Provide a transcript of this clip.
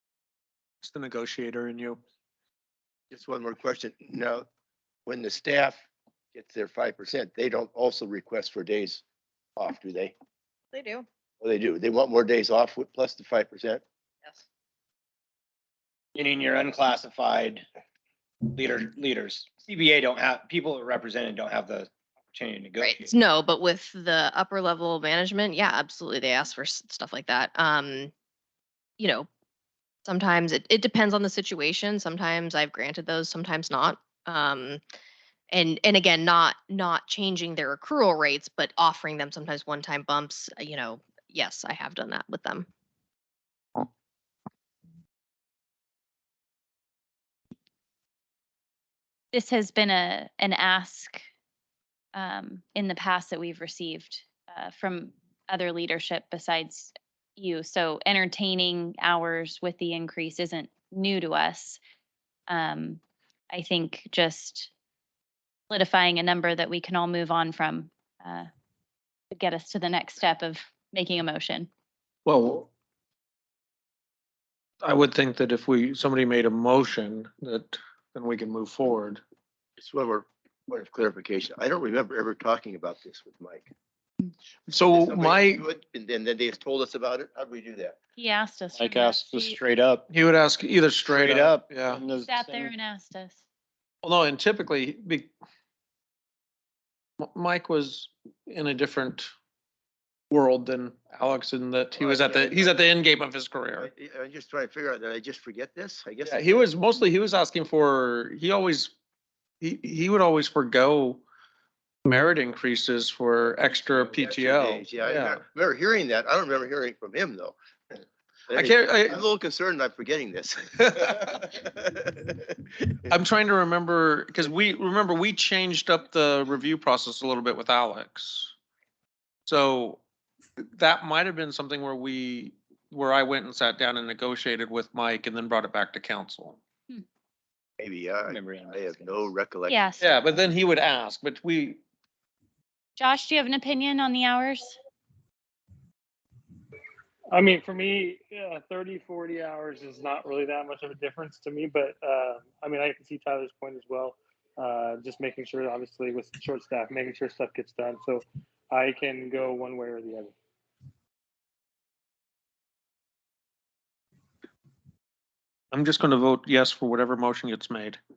It's the negotiator in you. Just one more question. Now, when the staff gets their five percent, they don't also request for days off, do they? They do, Well, they do. They want more days off with plus the five percent. yes. Meaning your unclassified leader, leaders. CBA don't have, people represented don't have the opportunity to Right, negotiate. no, but with the upper level management, yeah, absolutely, they ask for s- stuff like that. Um, you know, sometimes it, it depends on the situation, sometimes I've granted those, sometimes not. Um, and, and again, not, not changing their accrual rates, but offering them sometimes one-time bumps, uh, you know, yes, I have done that with them. this has been a, an ask um, in the past that we've received uh, from other leadership besides you. So entertaining hours with the increase isn't new to us. Um, I think just solidifying a number that we can all move on from uh, would get us to the next step of making a motion. Well, I would think that if we, somebody made a motion that, then we can move forward. Just one more point of clarification. I don't remember ever talking about this with Mike. So Somebody my, do it, And then, then they told us about it. How'd we do that? He asked us. Like remember? asked us He straight up. he would ask either straight up, yeah. and the Sat same- there and asked us. Well, no, and typically, be, M- Mike was in a different world than Alex in that he was at the, he's at the end game of his I, career. I'm just trying to figure out, did I just forget this? I guess. Yeah, he was mostly, he was asking for, he always, he, he would always forego merit increases for extra Extra PTO. days. Yeah, I remember- remember hearing that. I don't remember hearing from him though. I can't, I'm a I, little concerned I'm forgetting this. I'm trying to remember, because we, remember, we changed up the review process a little bit with Alex. So that might have been something where we, where I went and sat down and negotiated with Mike and then brought it back to council. Maybe, I uh, remember him I have asking no us. recollection. He asked. Yeah, but then he would ask, but we, Josh, do you have an opinion on the hours? I mean, for me, yeah, 30, 40 hours is not really that much of a difference to me, but um I mean, I can see Tyler's point as well. Uh, just making sure, obviously, with short staff, making sure stuff gets done. So I can go one way or the other. I'm just going to vote yes for whatever motion gets made.